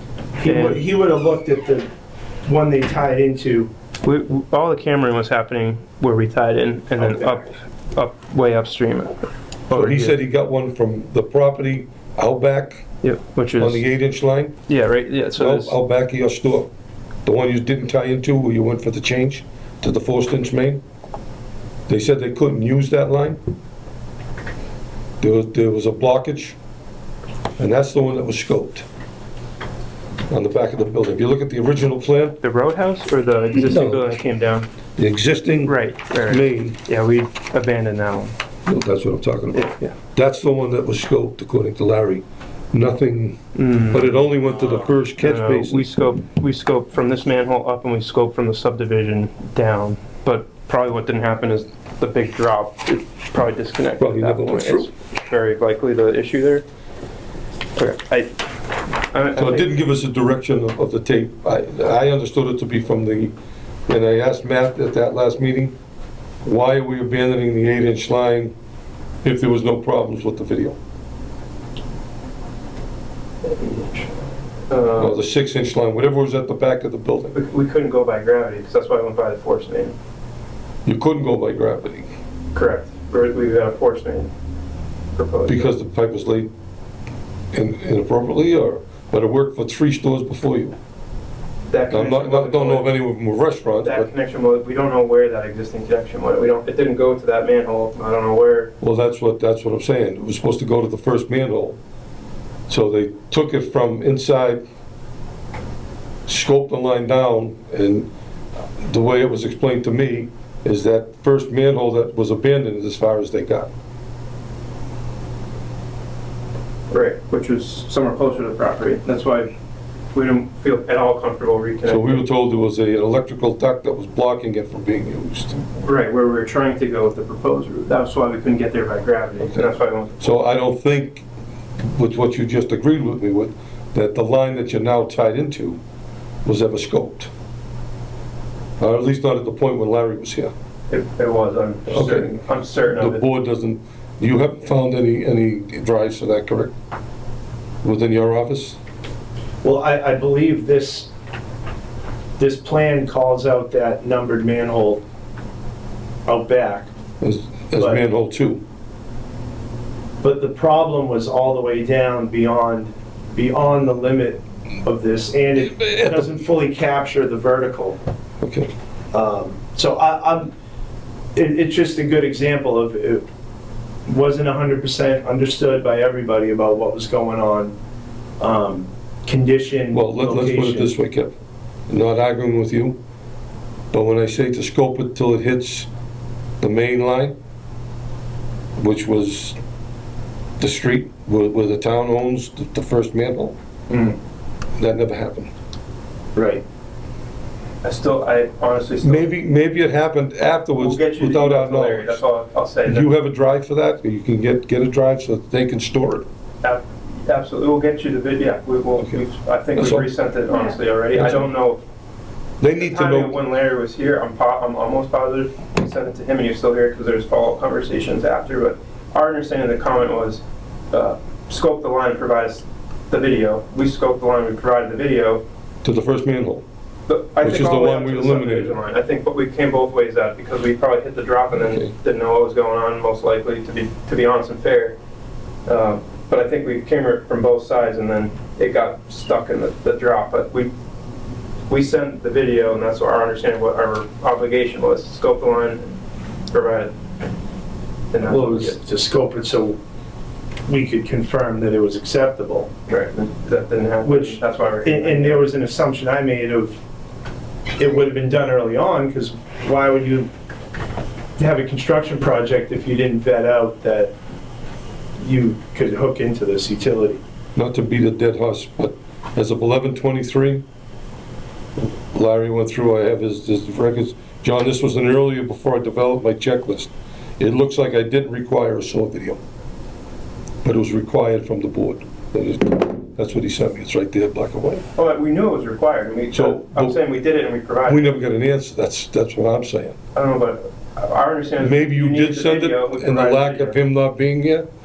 He would, he would have looked at the one they tied into. We, we- all the Cameron was happening where we tied in and then up, up, way upstream. Oh, So Oh, he said he got one from the property out back Yep, which on the Oh, is, eight inch line, yeah, right, yeah, so out there's, out back of your store. The one you didn't tie into where you went for the change to the four inch main. They said they couldn't use that line. There was, there was a blockage, and that's the one that was scoped on the back of the building. If you look at the original plan, the roadhouse or the No. existing building that came down? the existing Right, right, right. main, yeah, we abandoned that one, no, that's what I'm talking about. yeah, yeah. That's the one that was scoped, according to Larry. Nothing, but it only went to the first catch No, no, We basin. scoped, we scoped from this manhole up and we scoped from the subdivision down, but probably what didn't happen is the big drop, it probably disconnected. Probably at that never went point. It's Very likely the issue there. Okay, I, I, I So it think- didn't give us a direction of, of the tape. I, I understood it to be from the, and I asked Matt at that last meeting, why are we abandoning the eight-inch line if there was no problems with the video? Or uh, the six-inch line, whatever was at the back of the building. we, we couldn't go by gravity, because that's why I went by the force main. You couldn't go by gravity Correct. We're- We've got a force main proposed. because the pipe was laid in- inappropriately or, but it worked for three stores before you. That I'm not, connection not- don't know if wasn't- any of them were restaurants, That but, connection was, we don't know where that existing connection went. We don't, it didn't go to that manhole. I don't know where. well, that's what, that's what I'm saying. It was supposed to go to the first manhole. So they took it from inside, scoped the line down, and the way it was explained to me is that first manhole that was abandoned as far as they got. Right, which was somewhere closer to the property. That's why we didn't feel at all comfortable reconnecting. So we were told there was a- an electrical duct that was blocking it from being used. Right, where we were trying to go with the proposed route. That's why we couldn't get there by gravity. And that's why I went, So I don't think, with what you just agreed with me with, that the line that you're now tied into was ever scoped. Or at least not at the point when Larry was here. it it was, I'm Okay. certain, I'm certain The of it. board doesn't, you haven't found any, any drives for that, correct? Within your office? Well, I, I believe this, this plan calls out that numbered manhole out back. As, as Right. manhole two? But the problem was all the way down beyond, beyond the limit of this, and it doesn't fully capture the vertical. Okay. Um, So I, I'm, it, it's just a good example of it wasn't hundred percent understood by everybody about what was going on. Um, condition, Well, let- let's put it location. this way, Kev. Not arguing with you, but when I say to scope it till it hits the main line, which was the street where where the town owns the- the first manhole, Mm, that never happened. Right. I still, I honestly still. Maybe, maybe it happened We'll afterwards get you the without email our to Larry. knowledge. That's all I'll say. Do you have a drive for that? You can get, get a drive so that they can store it? Ab- Absolutely, we'll get you the vid, yeah, we will, Okay. we've- I think That's we've all. resent it honestly already. I That's all. don't know, They the need to timing of know, when Larry was here, I'm po, I'm almost positive we sent it to him and he was still here because there's follow-up conversations after, but our understanding of the comment was, uh, scope the line, provide us the video. We scoped the line, we provided the video, to the first manhole. but I Which think is all the the way one up we to the eliminated. subdivision line. I think, but we came both ways out because we probably hit the drop and Okay. then didn't know what was going on, most likely, to be, to be honest and fair. Um, But I think we came r- from both sides and then it got stuck in the, the drop, but we, we sent the video and that's what our understanding, what our obligation was, scope the line, provide it. And that's Well, what it we was did. to scope it so we could confirm that it was acceptable. Right, and that didn't happen, Which- that's why we're. And, and there was an assumption I made of, it would have been done early on, because why would you have a construction project if you didn't vet out that you could hook into this utility? not to beat a dead horse, but as of eleven twenty-three, Larry went through, I have his, his records. John, this was an earlier before I developed my checklist. It looks like I didn't require a saw video, but it was required from the board. That is- That's what he sent me, it's right there, black and white. Well, we knew it was required, and we, So- I'm saying we did it and we provided. We never got an answer, that's, that's what I'm saying. I don't know, but our understanding. Maybe you did send it, and the lack of him not being here,